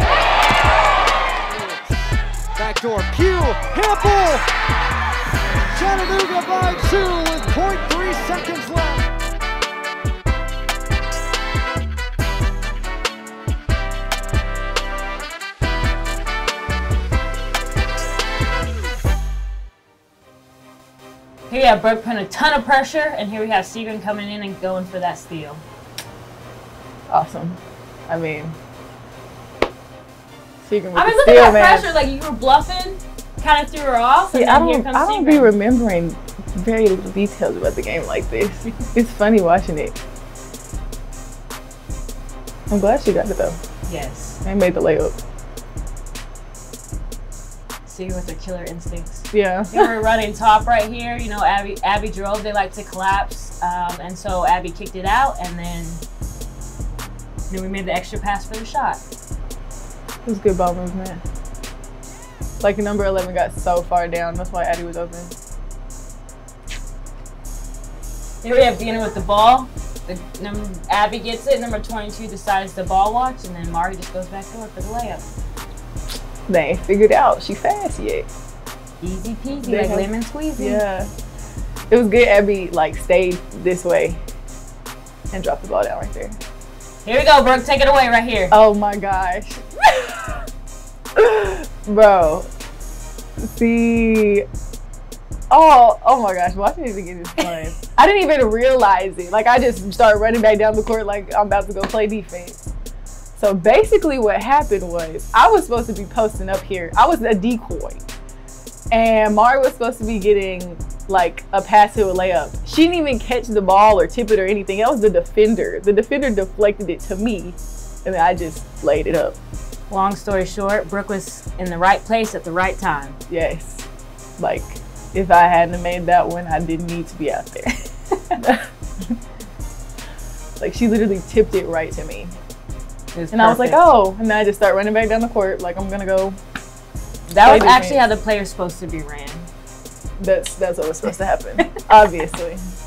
Backdoor Pugh, Hampel! Chattanooga by two with .3 seconds left. Here we have Burke putting a ton of pressure, and here we have Sigrún coming in and going for that steal. Awesome. I mean, with I mean, the look at that pressure. Like, you were bluffing, kind of threw her off, See, and I don't, I don't be remembering very little details about the game like this. it's funny watching it. I'm glad she got it though. yes. And made the layup. Sigrún with her killer instincts. Yeah. They were running top right here. You know, Abbey Abbey drove. They like to collapse, um, and so Abbey kicked it out, and then then we made the extra pass for the shot. It was good ball movement. Like number 11 got so far down. That's why Addie was open. Here we have Deanna with the ball. The number, Abbey gets it. Number 22 decides to ball watch, and then Mari just goes back door for the layup. They ain't figured out she fast yet. Easy peasy, They like have- lemon squeezy. Yeah. It was good Abbey like stayed this way and dropped the ball down right there. Here we go, Brooke. Take it away right here. Oh my gosh. Bro. See. Oh, oh my gosh, watching it again is fun. I didn't even realize it. Like I just started running back down the court like I'm about to go play defense. So basically what happened was I was supposed to be posting up here. I was a decoy. And Mari was supposed to be getting like a pass to a layup. She didn't even catch the ball or tip it or anything. That was the defender. The defender deflected it to me, and I just laid it up. Long story short, Brooke was in the right place at the right time. Yes. Like, if I hadn't made that one, I didn't need to be out there. like, she literally tipped it right to me. And I was like, oh. And then I just start running back down the court, like, I'm gonna go. that was actually how the player's supposed to be ran. That's, that's what was supposed to happen. Obviously.